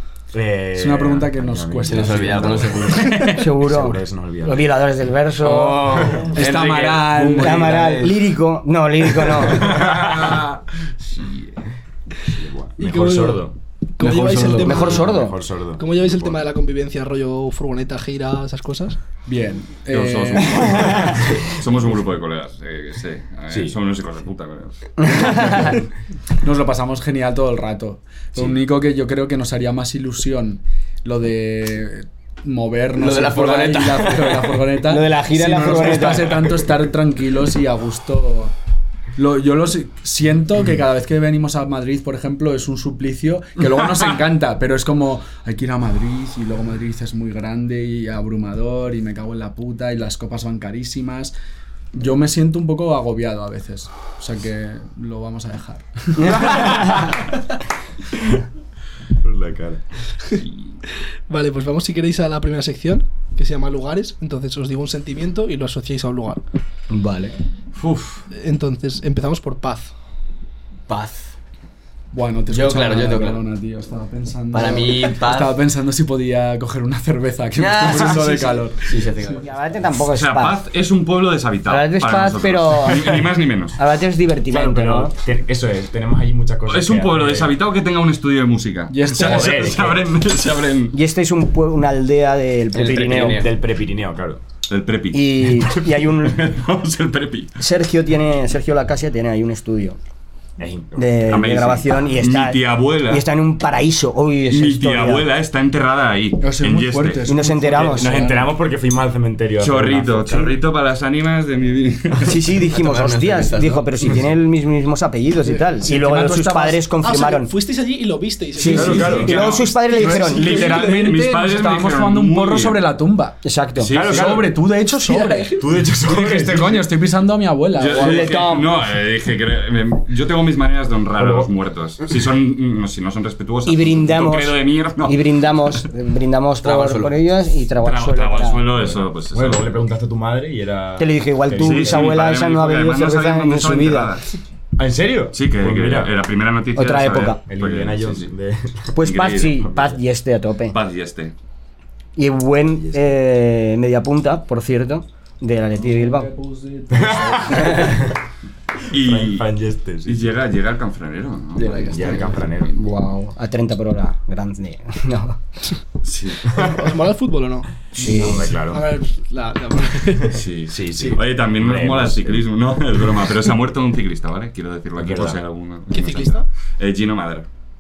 Eh, Es una pregunta que nos a mí cuesta. Se nos olvida alguno seguro. Seguro. Seguro es inolvidable. Los violadores del verso. Oh. Está Enrique, Amaral. Humboldt, Oh, Amaral, Amaral. lírico. No, lírico no. ¿Y Mejor cómo- sordo. ¿Cómo Mejor lleváis el sordo. tema? Mejor sordo. Mejor sordo. ¿Cómo lleváis el tema de la convivencia, rollo furgoneta, gira, esas cosas? Bien. Yo, eh, somos, un grupo, somos un grupo de colegas. eh, que sí, eh, Sí. Son unos hijos de puta. pero- nos lo pasamos genial todo el rato. Lo único que yo creo que nos haría más ilusión lo de movernos Lo de la por ahí, furgoneta. la- lo de la furgoneta. Lo de la gira en si la no nos furgoneta. gustase tanto estar tranquilos y a gusto. Lo- yo lo si- siento que cada vez que venimos a Madrid, por ejemplo, es un suplicio que luego nos encanta, pero es como hay que ir a Madrid y luego Madrid es muy grande y abrumador y me cago en la puta y las copas van carísimas. Yo me siento un poco agobiado a veces, o sea que lo vamos a dejar. Por la cara. Vale, pues vamos si queréis a la primera sección, que se llama lugares. Entonces os digo un sentimiento y lo asociáis a un lugar. Vale. Uf, Entonces empezamos por paz. paz. Bueno, te Yo, escuchaba claro, yo tengo claro. Barcelona, tío, estaba pensando. Para mí, paz. Estaba pensando si podía coger una cerveza que me Ah, está sí, muriendo sí, de sí. calor. Sí, se hace calor. Y Abalate tampoco O es sea, paz. Paz es un pueblo deshabitado. Ahora es para paz, nosotros. pero- Ah, Ni- ni más ni menos. Ahora es divertimento, Claro, pero ¿no? te- eso es, tenemos allí muchas pues cosas. Es un que pueblo eh. hacer. deshabitado que tenga un estudio de música. Y este- se, se- Joder, se que- abren, se abren Y este es un pue- una aldea del Prepirineo. Prepirineo. Del prepirineo, claro. el prepi. Y, y hay un. Vamos, el prepi. Sergio tiene. Sergio Lacasia tiene ahí un estudio. Es in- Eh, de, de Amazing. grabación y está, Mi tía abuela. y está en un paraíso. Uy, es Mi historia. tía abuela está enterrada ahí. No sé, en muy Yeste. fuerte. Y nos enteramos. Nos enteramos porque fuimos al cementerio. a hacer Chorrito, una fecha. chorrito para las ánimas de mi vida. Sí, sí, dijimos, tomar unas hostias. cervezas, Dijo, ¿no? pero si tiene los mis- mismos apellidos y tal. Sí, y luego encima tú sus estabas- padres Ah, o sea, confirmaron. fuisteis allí y lo visteis. Sí, Claro, sí, claro. Y luego sus padres le dijeron. Literalmente, mis padres nos me estábamos dijeron, jugando un "Muy porro bien". sobre la tumba. Exacto. Sí, Claro, sí. claro. Sobre, tú de hecho sobre. Tú de hecho Tú sobre. dijiste, coño, estoy pisando a mi abuela. Yo, o algo. yo dije, no, eh, dije que me- yo tengo mis maneras de honrar a los muertos. Si son, mm, si no son respetuosas. Y brindamos. Un credo de mierda. no. Y brindamos, brindamos Trago al por, suelo. por ellos y trago al Trago- suelo, trago al claro. suelo, eso, pues eso. Bueno, luego le preguntaste a tu madre y era. Que le dije, igual tú, Sí, esa mi abuela padre esa me no ha dijo que bebido además no cerveza sabían en dónde su son vida. enterradas. ¿Ah, ¿En serio? Sí, que, Pues que mira, era la primera noticia. Otra de saber, época. El porque- Indiana sí, Jones. sí. de- Pues paz sí, Increíble. paz y este a tope. Paz y este. Y buen este. eh, mediapunta, por cierto, de la Leti de Bilbao. Y, Fran Yeste, y sí. llega, llega el canfranero. ¿no? Llega el Ya el campranero. Wow, a 30 por hora, grande. No. Sí. ¿Os mola el fútbol o no? Sí, hombre, claro. A ver, la, la- Sí, Sí, sí. Oye, también nos Hombre, mola el hemos- ciclismo, no, es broma, pero se ha muerto un ciclista, ¿vale? Quiero decirlo aquí por Verdad. si hay alguno. ¿Qué no se ciclista? entera. Eh, Gino Madero.